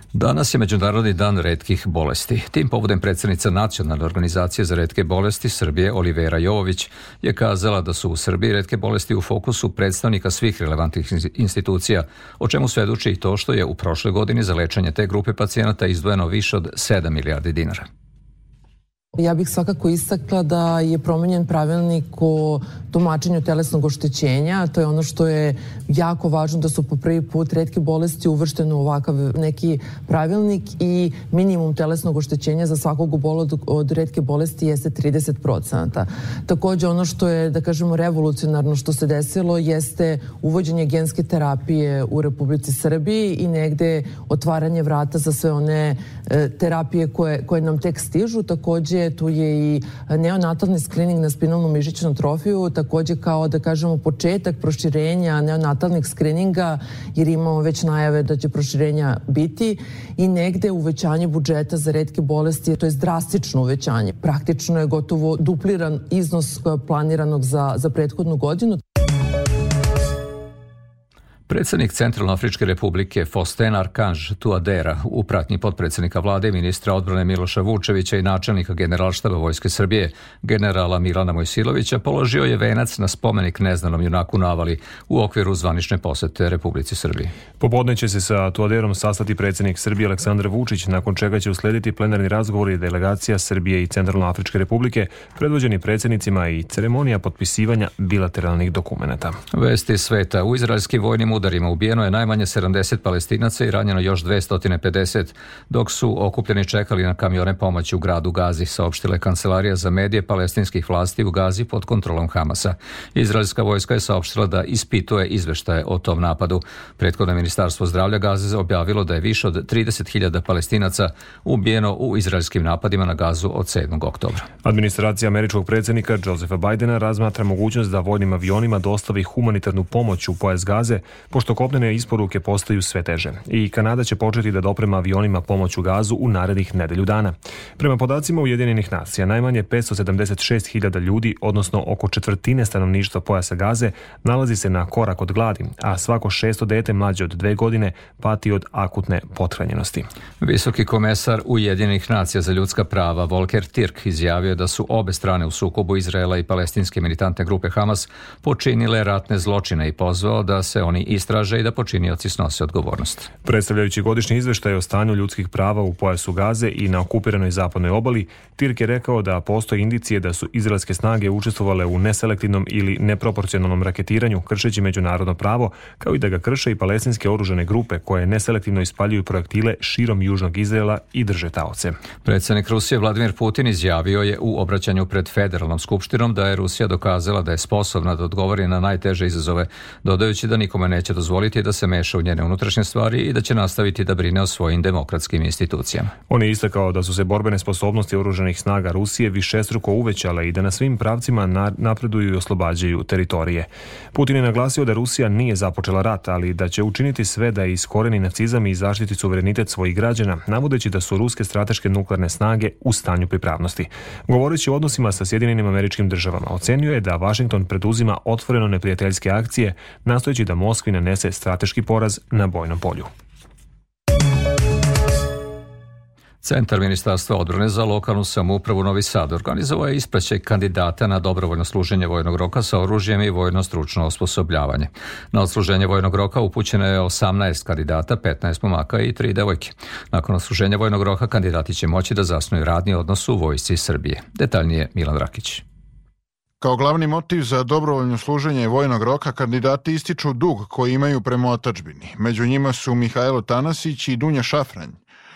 Danas je Međunarodni dan redkih bolesti. Tim povodem predsednica Nacionalne organizacije za redke bolesti Srbije Olivera Jovović je kazala da su u Srbiji redke bolesti u fokusu predstavnika svih relevantnih institucija, o čemu svedoči i to što je u prošle godini za lečenje te grupe pacijenata izdvojeno više od 7 milijardi dinara. Ja bih svakako istakla da je promenjen pravilnik o tumačenju telesnog oštećenja. To je ono što je jako važno da su po prvi put redke bolesti uvrštene u ovakav neki pravilnik i minimum telesnog oštećenja za svakog obola od, redke bolesti jeste 30%. Takođe ono što je, da kažemo, revolucionarno što se desilo jeste uvođenje genske terapije u Republici Srbiji i negde otvaranje vrata za sve one terapije koje, koje nam tek stižu. Takođe tu je i neonatalni screening na spinalnu mišićnu trofiju, takođe kao da kažemo početak proširenja neonatalnih screeninga, jer imamo već najave da će proširenja biti i negde uvećanje budžeta za redke bolesti, to je drastično uvećanje. Praktično je gotovo dupliran iznos planiranog za, za prethodnu godinu. Predsednik Centralnoafričke republike Fosten Arkanž Tuadera u pratnji potpredsednika vlade i ministra odbrane Miloša Vučevića i načelnika generalštaba Vojske Srbije generala Milana Mojsilovića položio je venac na spomenik neznanom junaku Navali u okviru zvanične posete Republici Srbiji. Popodne će se sa Tuaderom sastati predsednik Srbije Aleksandar Vučić, nakon čega će uslediti plenarni razgovor i delegacija Srbije i Centralnoafričke republike, predvođeni predsednicima i ceremonija potpisivanja bilateralnih dokumenta. Vesti sveta u izraelskim vojnim udarima ubijeno je najmanje 70 palestinaca i ranjeno još 250, dok su okupljeni čekali na kamione pomoći u gradu Gazi, saopštile Kancelarija za medije palestinskih vlasti u Gazi pod kontrolom Hamasa. Izraelska vojska je saopštila da ispituje izveštaje o tom napadu. Prethodno ministarstvo zdravlja Gaze objavilo da je više od 30.000 palestinaca ubijeno u izraelskim napadima na Gazu od 7. oktobra. Administracija američkog predsednika Josefa Bidena razmatra mogućnost da vojnim avionima dostavi humanitarnu pomoć u pojas Gaze, pošto kopnene isporuke postaju sve teže. I Kanada će početi da doprema avionima pomoć u gazu u narednih nedelju dana. Prema podacima Ujedinjenih nacija, najmanje 576.000 ljudi, odnosno oko četvrtine stanovništva pojasa gaze, nalazi se na korak od gladi, a svako šesto dete mlađe od dve godine pati od akutne pothranjenosti. Visoki komesar Ujedinjenih nacija za ljudska prava Volker Tirk izjavio da su obe strane u sukobu Izraela i palestinske militantne grupe Hamas počinile ratne zločine i pozvao da se oni istraže i da počinioci snose odgovornost. Predstavljajući godišnji izveštaj o stanju ljudskih prava u pojasu Gaze i na okupiranoj zapadnoj obali, Tirk je rekao da postoje indicije da su izraelske snage učestvovale u neselektivnom ili neproporcionalnom raketiranju kršeći međunarodno pravo, kao i da ga krše i palestinske oružane grupe koje neselektivno ispaljuju projektile širom južnog Izraela i drže taoce. Predsednik Rusije Vladimir Putin izjavio je u obraćanju pred federalnom skupštinom da je Rusija dokazala da je sposobna da odgovori na najteže izazove, dodajući da nikome neće dozvoliti da se meša u njene unutrašnje stvari i da će nastaviti da brine o svojim demokratskim institucijama. On je istakao da su se borbene sposobnosti oružanih snaga Rusije višestruko uvećale i da na svim pravcima napreduju i oslobađaju teritorije. Putin je naglasio da Rusija nije započela rat, ali da će učiniti sve da iskoreni nacizam i zaštiti suverenitet svojih građana, navodeći da su ruske strateške nuklearne snage u stanju pripravnosti. Govoreći o odnosima sa Sjedinjenim američkim državama, ocenio je da Washington preduzima otvoreno neprijateljske akcije, nastojeći da Moskvi nanese strateški poraz na bojnom polju. Centar Ministarstva odbrane za lokalnu samoupravu Novi Sad organizovao je ispraćaj kandidata na dobrovoljno služenje vojnog roka sa oružjem i vojno stručno osposobljavanje. Na odsluženje vojnog roka upućeno je 18 kandidata, 15 momaka i 3 devojke. Nakon odsluženja vojnog roka kandidati će moći da zasnuju radni odnos u vojsci Srbije. Detaljnije Milan Rakić. Kao glavni motiv za dobrovoljno služenje vojnog roka kandidati ističu dug koji imaju prema otačbini. Među njima su Mihajlo Tanasić i Dunja Šafranj.